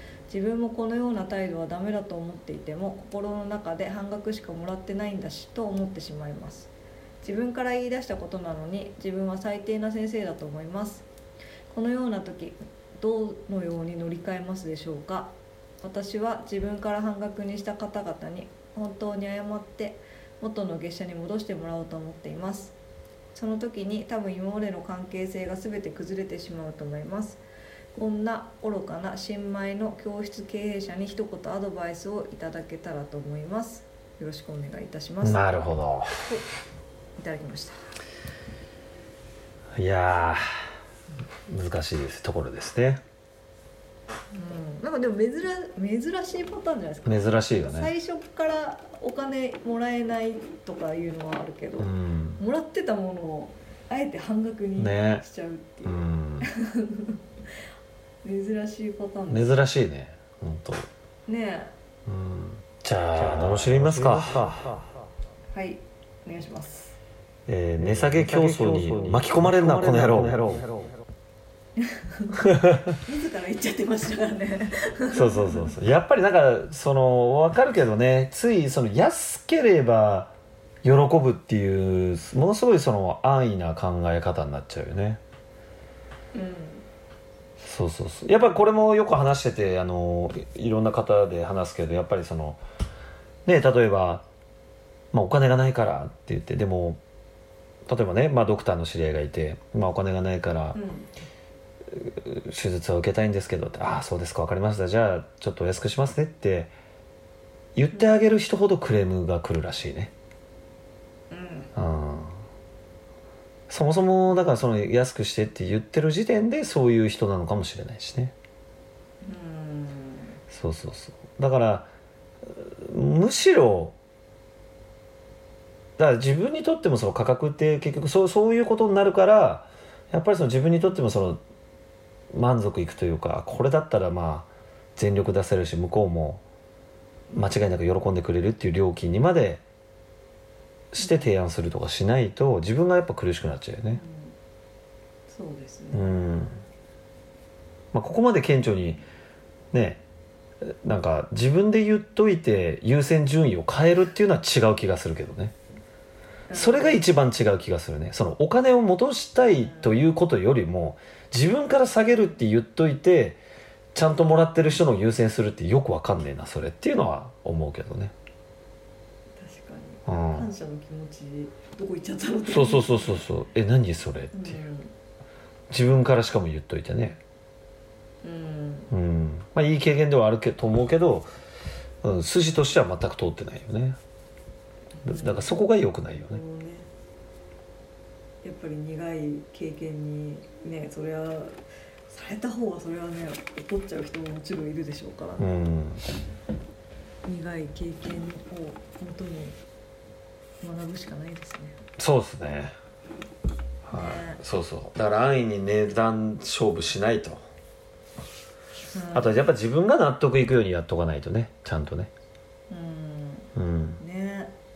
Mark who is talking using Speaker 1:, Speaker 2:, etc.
Speaker 1: 自分もこのような態度はダメだと思っていても心の中で半額しかもらってないんだしと思ってしまいます自分から言い出したことなのに自分は最低な先生だと思いますこのような時どのように乗り換えますでしょうか私は自分から半額にした方々に本当に謝って元の月謝に戻してもらおうと思っていますその時に多分今までの関係性が全て崩れてしまうと思いますこんな愚かな新米の教室経営者に一言アドバイスをいただけたらと思いますよろしくお願いいたします
Speaker 2: なるほど
Speaker 1: いただきました
Speaker 2: いやー難しいですところですね
Speaker 1: うんなんかでも珍珍しいパターンじゃないですか、
Speaker 2: 珍しいよね
Speaker 1: 最初からお金もらえないとかいうのはあるけど、
Speaker 2: うん
Speaker 1: もらってたものをあえて半額に
Speaker 2: ね
Speaker 1: しちゃうっていう
Speaker 2: う、ん
Speaker 1: 珍しいパターンです
Speaker 2: 珍しいね本当。
Speaker 1: ね
Speaker 2: うんじゃあ罵りますか、
Speaker 1: えはいお願いします
Speaker 2: えー値下げ競争に巻き込まれるなこの野郎
Speaker 1: 自ら言っちゃってましたからね
Speaker 2: そうそうそうそうやっぱりなんかその分かるけどねついその安ければ喜ぶっていうものすごいその安易な考え方になっちゃうよね
Speaker 1: うん
Speaker 2: そうそうそうやっぱりこれもよく話しててあのいいろんな方で話すけどやっぱりそのね例えば、まあ、お金がないからって言ってでも例えばね、まあ、ドクターの知り合いがいて、まあ、お金がないから手術を受けたいんですけどって「ああそうですか分かりましたじゃあちょっとお安くしますね」って言ってあげる人ほどクレームが来るらしいね。
Speaker 1: う
Speaker 2: う
Speaker 1: ん
Speaker 2: んそもそもだからその安くしてって言ってる時点でそういう人なのかもしれないしね。
Speaker 1: うん
Speaker 2: そうそうそうだからうむしろだから自分にとってもその価格って結局そうそういうことになるからやっぱりその自分にとってもその満足いくというかこれだったらまあ全力出せるし向こうも間違いなく喜んでくれるっていう料金にまでして提案するとかしないと自分がやっぱ苦しくなっちゃうよね。
Speaker 1: そうです
Speaker 2: う
Speaker 1: ね、
Speaker 2: んまあ、ここまで顕著にねなんか自分で言っといて優先順位を変えるっていうのは違う気がするけどねそれが一番違う気がするねそのお金を戻したいということよりも自分から下げるって言っといてちゃんともらってる人のを優先するってよくわかんねえなそれっていうのは思うけどね、
Speaker 1: 確か
Speaker 2: う
Speaker 1: に感
Speaker 2: ん、
Speaker 1: 謝の気持ちどこ行っちゃったのって
Speaker 2: そうそうそうそうそうえ何それっていう自分からしかも言っといてね
Speaker 1: うん、うん
Speaker 2: うんまあ、いい経験ではあるけと思うけど、うん、筋としては全く通ってないよねだだからそこが良くないよ
Speaker 1: この
Speaker 2: ね
Speaker 1: ねやっぱり苦い経験にねそれはされた方はそれはね怒っちゃう人ももちろんいるでしょうから、
Speaker 2: うん
Speaker 1: 苦い経験を本当に学ぶしかないですね
Speaker 2: そうですねはいそうそうだから安易に値段勝負しないとあとやっぱ自分が納得いくようにやっとかないとねちゃんとね
Speaker 1: うん
Speaker 2: うん
Speaker 1: ね